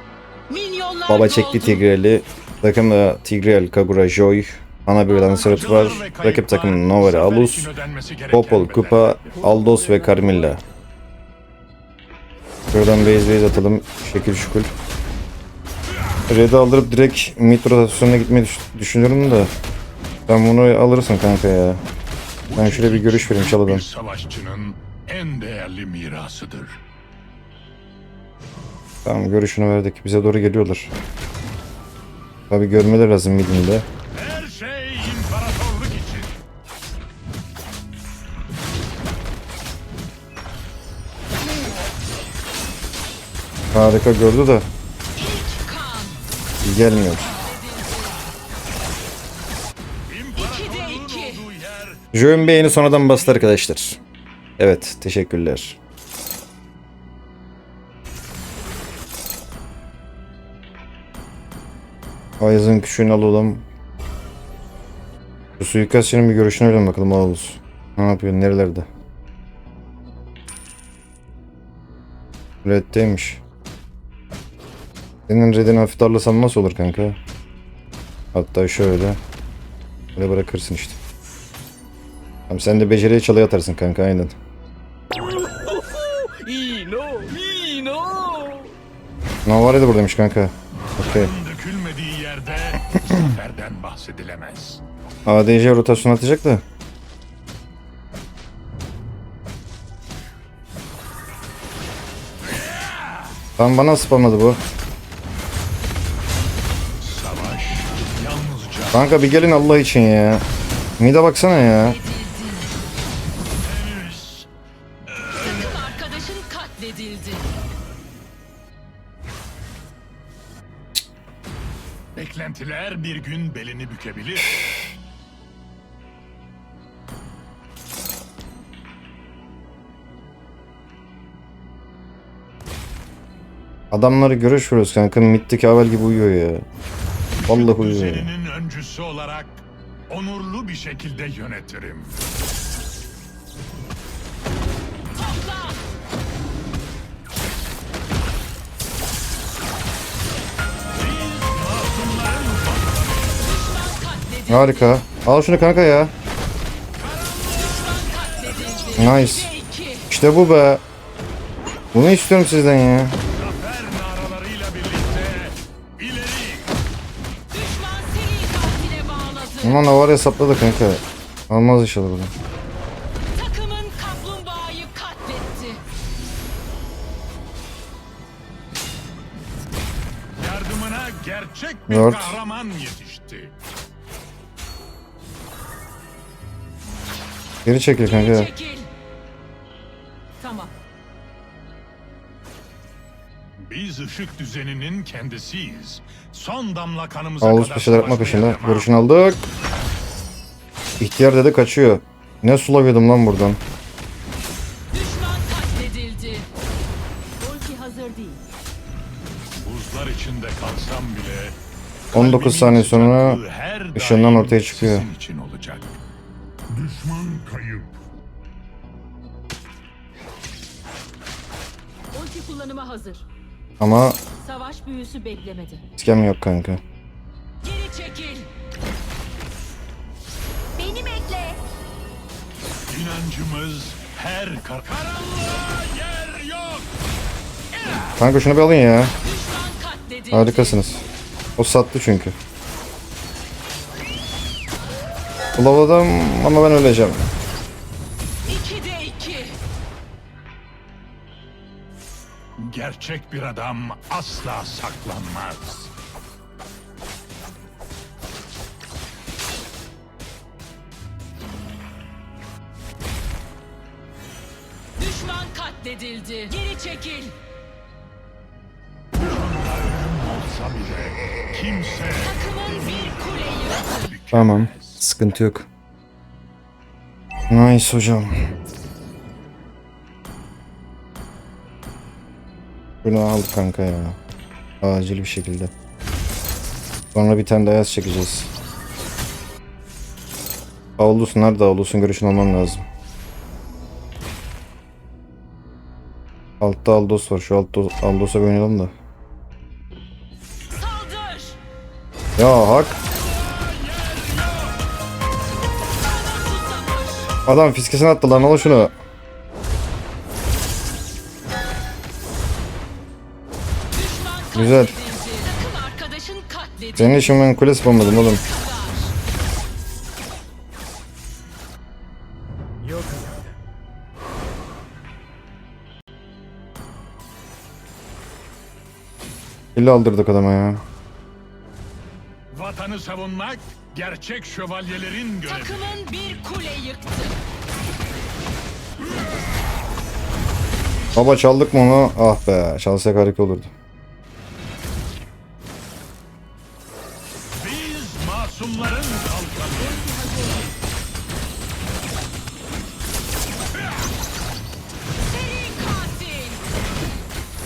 Baba çekti. Tigreal'i. Takımda Tigreal, Kagura, Joy, ana bir Lancelot var. Rakip takım Novare, Alus, Popol, Kupa, Aldos ve Carmilla. Şuradan base base atalım. Şekil şukul. Red'i aldırıp direkt mid rotasyonuna gitmeyi düş- düşünüyorum da. Ben bunu alırsın kanka ya. Ben şöyle bir görüş vereyim çalıdan. Bir savaşçının en değerli mirasıdır. Tamam görüşünü verdik. Bize doğru geliyorlar. Tabi görmeleri lazım midinde. Her şey imparatorluk için. Harika gördü de gelmiyor. Jön beğeni sonradan bastı arkadaşlar. Evet teşekkürler. Ayaz'ın küçüğünü alalım. Bu suikastçının bir görüşüne verelim bakalım Oğuz. Ne yapıyor nerelerde? Red'deymiş. Senin redini hafif darlasam nasıl olur kanka? Hatta şöyle. Böyle bırakırsın işte. Tamam sen de beceriye çalıya atarsın kanka aynen. Navari de buradaymış kanka. Okey. Zaferden bahsedilemez. ADC rotasyon atacak da. Tam bana spamladı bu. Savaş yalnızca Kanka bir gelin Allah için ya. Mide baksana ya. Gün belini bükebilir. Adamları görüş veriyoruz kanka. Middeki Avel gibi uyuyor ya. Vallahi uyuyor. Düzeninin öncüsü olarak onurlu bir şekilde yönetirim. Harika. Al şunu kanka ya. Nice. İşte bu be. Bunu istiyorum sizden ya. Zafer naralarıyla birlikte ileri Düşman seri katile bağladı. Aman Navari sapladı kanka. Almaz inşallah bunu. Takımın kaplumbağayı katletti. Yardımına gerçek bir Dört. kahraman yetişti. Geri çekil kanka. Çekil. Tamam. Biz ışık düzeninin kendisiyiz. Son damla kanımıza Ağuz kadar peşe atma savaşmaya peşinde. Görüşünü aldık. İhtiyar dedi kaçıyor. Ne sulavıyordum lan buradan. Düşman katledildi. Ulti hazır değil. Buzlar içinde kalsam bile 19 kalbimin saniye sonra ışığından ortaya çıkıyor. Sizin için olacak. Düşman kayıp. Ulti kullanıma hazır. Ama Savaş büyüsü beklemedi. iskem yok kanka. Geri çekil. Beni bekle. İnancımız her kar... Karanlığa yer yok. Kanka şunu bir alın ya. Düşman katledildi. Harikasınız. O sattı çünkü. Bulamadım ama ben öleceğim. İkide iki. Gerçek bir adam asla saklanmaz. Düşman katledildi. Geri çekil. Olsa bile kimse Takımın bir kule yıktı. Tamam. Sıkıntı yok. Nice hocam. Bunu aldık kanka ya. Acil bir şekilde. Sonra bir tane daha yaz çekeceğiz. Avlus nerede? Avlus'un görüşünü almam lazım. Altta Aldos var. Şu Aldos, Aldos'a bir oynayalım da. Ya hak. Adam fiskesini attı lan al şunu. Güzel. Senin için ben kule spamladım oğlum. Kill aldırdık adama ya. Vatanı savunmak gerçek şövalyelerin görevi. Takımın bir kule yıktı. Baba çaldık mı onu? Ah be çalsak harika olurdu. Biz masumların kalkanı. Seri katil.